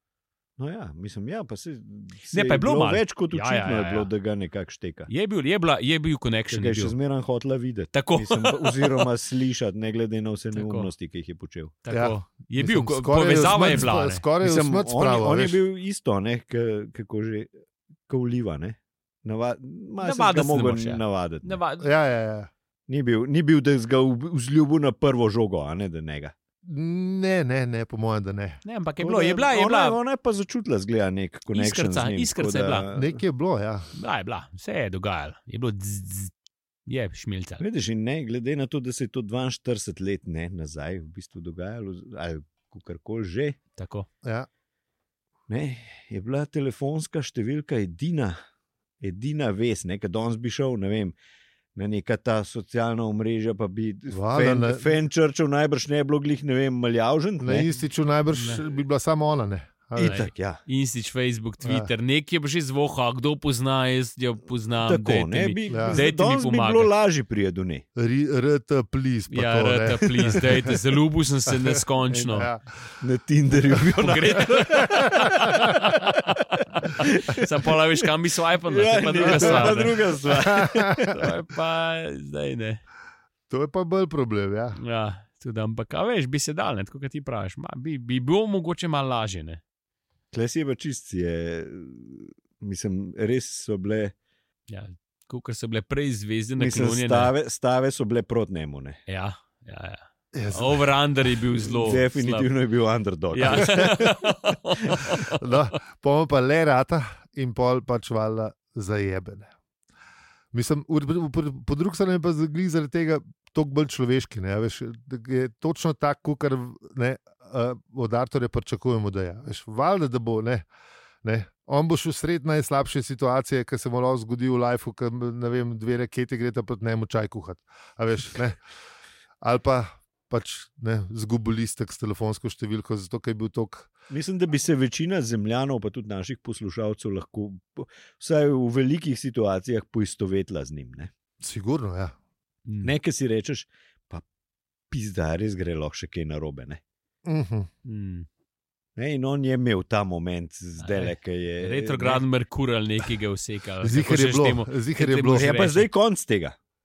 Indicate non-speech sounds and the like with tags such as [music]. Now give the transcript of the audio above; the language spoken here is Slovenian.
no ja, mislim, ja, pa se, se Ne, pa je bilo malo. več kot Ja, ja, očitno, ja, ja, ja. ja, je bilo, ja. da ga nekako šteka. Je bil, je bila, je bil Če connection. ga Je je še bil. zmeraj hotla [laughs] videti. Tako, Mislim, oziroma slišati, ne glede na vse Tako. neumnosti, ki jih je počel. tako. Je Mislim, bil, ko- skoraj jo povezava je smrt bila. spo- ne. Skoraj sem Torej, Mislim, smrt on, je- spravil. on je bil isto, ne, k, kako že, kot uliva. Ne. Nava, malo sem Navaditi ga se ne mogel moreš, ja. navaditi. ne. Navad- Ja, ja, ja. Ni bil, ni bil, da si ga v- vzljubil na prvo žogo, a ne da njega. Ne, ne, ne, po mojem, da ne. Ne, ampak je Tako bilo, da je bila, je ona, bila. Ona je pa začutila, zgleda nek konekšnja. Iskrca, iskrca je bila. Nekaj je bilo, ja. Da, je bila, vse je dogajalo, je bilo, dzz, dzz. je šmilca. Vidiš, in ne, glede na to, da se je to 42 let ne, nazaj v bistvu dogajalo, ali kako koli že, Tako. ja. ne, je bila telefonska številka edina, edina vez, ne, kad danes bi šel, ne vem. Na neka ta socialna omrežja, pa bi Valjda ne- Fenčerčev najbrž ne bi bilo glih, ne vem, maljavžen. Na ističu najbrž Ne. bi bila samo ona. Ne. A ne? Itak, ja. Instič, Facebook, Twitter, nek je pa že zvoha, kdo pozna, jaz jo poznam. Tako, dajte ne mi- bi, Ja. ja. Dajte mi danes bi bilo pomagati. lažje prije do nje. Ri- RT, plis. Ja, rata, plis, dajte, zaljubil sem se neskončno. Ja. Na Tinderju bi bilo Sam pa veš, kam bi swipal, to je pa To je druga stvar. Ja, pa Ja, ne. druga stvar. To je pa zdaj ne. To je pa bolj problem. Ja. Ja, tudi, ampak, a veš, bi se dal, ne, tako kot ti praviš. Ma, bi, bi bilo mogoče malo lažje. Ne? Klej si je pa čist, je, mislim, res so bile, Ja, Ker so bile prej zvezde mislim, naklonjene. stave, stave so bile proti njemu. Ne. Ja, ja, ja. Jaz, Over-under je bil zelo. slab. Definitivno je bil underdog. [laughs] Ja. no, Pomo pa le rata in pol pač vala zajebene. Mislim, v- v- v- po drugi strani je pa zgli zaradi tega toliko bolj človeški. Ne, a veš, da je točno tako, kar ne, eh, od Artorja pričakujemo, da je. a Veš, valjda, da bo. Ne, ne. On bo šel sred najslabše situacije, ki se mu lahko zgodi v lifeu, ko ne vem, dve raketi greta proti njemu čaj kuhati. A Veš, ne. Ali pa pač ne, zgubil listek s telefonsko številko, zato ker je bil tako [laughs] Mislim, da bi se večina zemljanov, pa tudi naših poslušalcev, lahko po- vsaj v velikih situacijah poistovetila z njim. Ne, Sigurno, ja. ne ki si rečeš, pa pizda, res gre lahko še kaj narobe. Ne? Uh -huh. Mm. Ne, in on je imel ta moment, zdaj le, ki je. Retrograden Merkur ali nekaj ga vseka. Zihar je bilo. Zihar je Torej, temu bilo. Ne, je pa reči. zdaj konec tega.